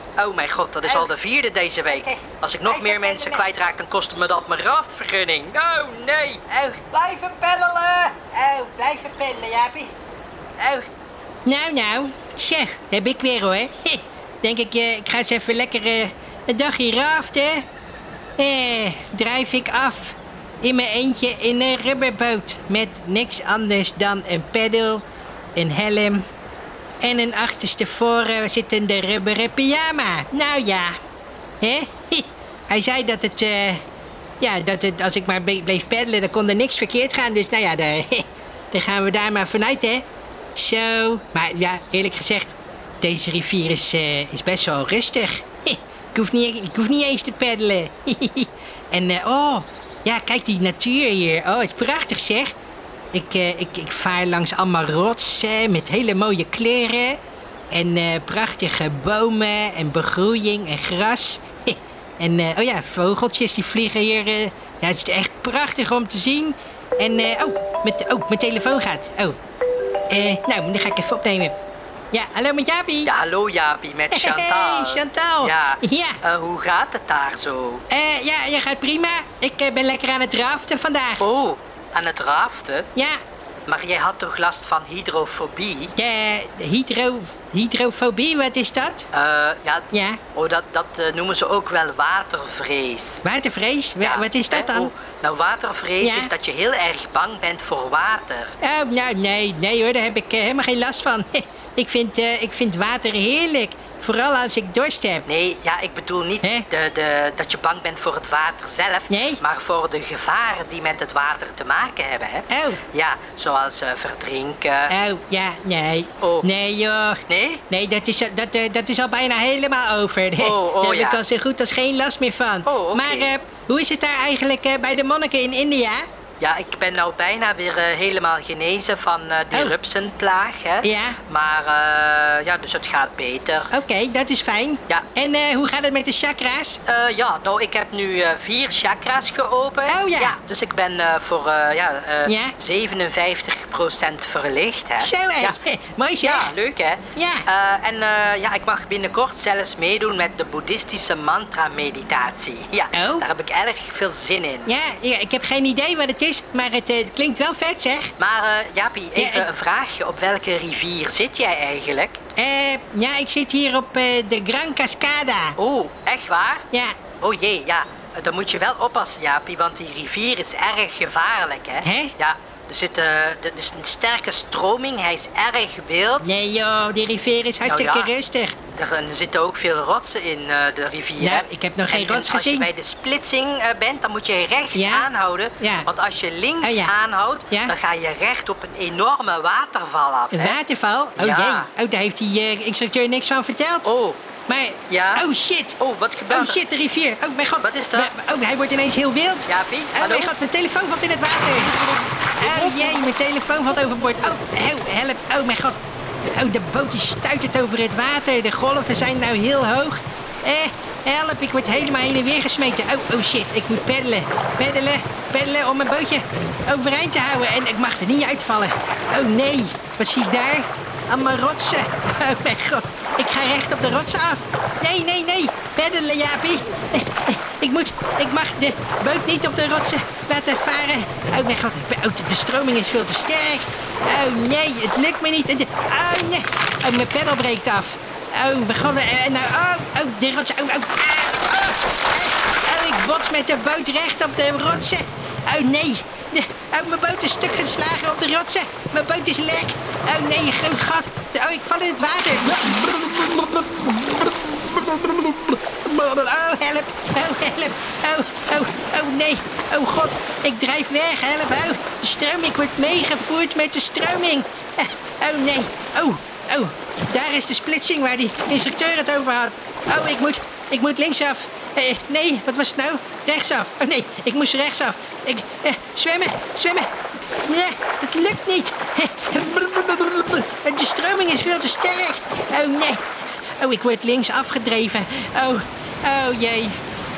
Oh mijn god, dat is al de vierde deze week. Als ik nog meer mensen kwijtraak, dan kost me dat mijn raftvergunning. Oh nee. Oh, Blijven peddelen. oh, blijf verpennen, Jaapie. Oh. Nou, nou. Tja, heb ik weer hoor. Heh, Denk ik, eh, ik ga eens even lekker eh, een dagje raften. Eh, drijf ik af in mijn eentje in een rubberboot. Met niks anders dan een peddel, een helm en een achterstevoren zittende rubberen pyjama. Nou ja. Hè? Hij zei dat het... eh, ja, dat het, als ik maar be- bleef peddelen, dan kon er niks verkeerd gaan. Dus nou ja, daar, daar gaan we daar maar vanuit, hè. Zo. Maar ja, eerlijk gezegd, deze rivier is, eh, is best wel rustig. Ik hoef niet, ik hoef niet eens te peddelen. En eh, oh, ja, kijk die natuur hier. Oh, het is prachtig, zeg. Ik, eh, ik, ik vaar langs allemaal rotsen met hele mooie kleuren. En eh, prachtige bomen en begroeiing en gras. En eh, oh ja, vogeltjes die vliegen hier. eh. ja, het is echt prachtig om te zien. En eh, oh, met, oh, mijn telefoon gaat. Oh. Eh, nou, dan ga ik even opnemen. Ja, hallo met Jaapie. Ja, hallo Jaapie, met Chantal. Hey, Chantal. Ja. Ja. Eh, hoe gaat het daar zo? Eh, ja, je gaat prima. Ik eh, ben lekker aan het raften vandaag. Oh, aan het raften? Ja, Maar jij had toch last van hydrofobie? eh, hydro, hydrofobie, wat is dat? Eh, ja, Ja. Oh, dat, dat eh, noemen ze ook wel watervrees. Watervrees? Wa- Ja. Wat is dat Eh, dan? oh, nou, watervrees Ja. is dat je heel erg bang bent voor water. Oh, nou, nee, nee hoor, daar heb ik eh, helemaal geen last van. ik, vind, eh, ik vind water heerlijk. Vooral als ik dorst heb. Nee, ja, ik bedoel niet Hè? de, de, dat je bang bent voor het water zelf, Nee? maar voor de gevaren die met het water te maken hebben. Hè? Oh, Ja, zoals eh, verdrinken. oh, ja, nee. Oh. Nee joh. Nee? Nee, dat is, al- dat, eh, dat is al bijna helemaal over. Oh, oh, daar heb ik ja. al zo goed als geen last meer van. Oh, oké. Maar eh, hoe is het daar eigenlijk eh, bij de monniken in India? Ja, ik ben nou bijna weer eh, helemaal genezen van eh, die Oh. rupsenplaag. Hè? Ja. Maar, eh, ja, dus het gaat beter. Oké, dat is fijn. Ja. En eh, hoe gaat het met de chakra's? Eh, ja, nou, ik heb nu eh, vier chakra's geopend. Oh, ja. dus ik ben eh, voor eh, ja, eh, Ja. 57% verlicht. Hè. Zo hè. Ja. Mooi zeg. Ja, leuk hè? Ja. Eh, en eh, ja, ik mag binnenkort zelfs meedoen met de boeddhistische mantra-meditatie. Ja, Oh. daar heb ik erg veel zin in. Ja, ja, ik heb geen idee wat het is, maar het, eh, het klinkt wel vet zeg. Maar eh Jaapie, even ik- een vraagje. Op welke rivier zit jij eigenlijk? Eh, ja, ik zit hier op eh, de Gran Cascada. Oh, echt waar? Ja, Oh jee, ja. Dan moet je wel oppassen, Jaapie, want die rivier is erg gevaarlijk, hè? Hè? Ja, er zit, eh, er is een sterke stroming, hij is erg wild. nee joh, die rivier is hartstikke Nou ja. rustig. Er, eh, zitten ook veel rotsen in eh, de rivier. Nou, hè? ik heb nog En- geen en rots Als gezien. je bij de splitsing eh, bent, dan moet je rechts Ja. aanhouden. Ja. Want als je links Oh, ja. aanhoudt, Ja. dan ga je recht op een enorme waterval af. Een hè? waterval? Oh Ja. jee, oh, daar heeft die eh, instructeur niks van verteld. Oh, Maar, Ja? oh shit. oh, wat gebeurt Oh er? shit, de rivier. Oh mijn god. Wat is dat? Maar- Oh, hij wordt ineens heel wild. Jaapie, Oh hallo? mijn god, mijn telefoon valt in het water. Oh jee, mijn telefoon valt overboord. Oh, oh, help. Oh mijn god. Oh, de boot die stuitert over het water. De golven zijn nou heel hoog. Eh, help, ik word helemaal heen en weer gesmeten. Oh, oh shit, ik moet peddelen. Peddelen, peddelen om mijn bootje overeind te houden. En ik mag er niet uitvallen. Oh nee, wat zie ik daar? Allemaal rotsen. Oh mijn god, ik ga recht op de rotsen af. Nee, nee, nee, peddelen, Jaapie. Ik moet, ik mag de boot niet op de rotsen laten varen. Oh mijn god, ik ben- oh, de- de stroming is veel te sterk. Oh nee, het lukt me niet. De- Oh nee, oh, mijn peddel breekt af. Oh, we gaan, eh, nou, oh, oh, de rotsen, oh, oh, ah, oh, eh, oh, ik bots met de boot recht op de rotsen. Oh nee, de, oh, mijn boot is stuk geslagen op de rotsen. Mijn boot is lek. Oh nee, een groot gat. Oh, ik val in het water. Oh, help. Oh, help. Oh, oh, oh, nee. Oh, god. Ik drijf weg. Help. Oh, de stroming. Ik word meegevoerd met de stroming. Eh, Oh, nee. Oh, oh. Daar is de splitsing waar die instructeur het over had. Oh, ik moet, ik moet linksaf. Eh, nee, wat was het nou? Rechtsaf. Oh, nee. Ik moest rechtsaf. Ik, eh, zwemmen. Zwemmen. Nee, het lukt niet. Eh, De stroming is veel te sterk. Oh, nee. Oh, ik word links afgedreven. Oh, oh jee.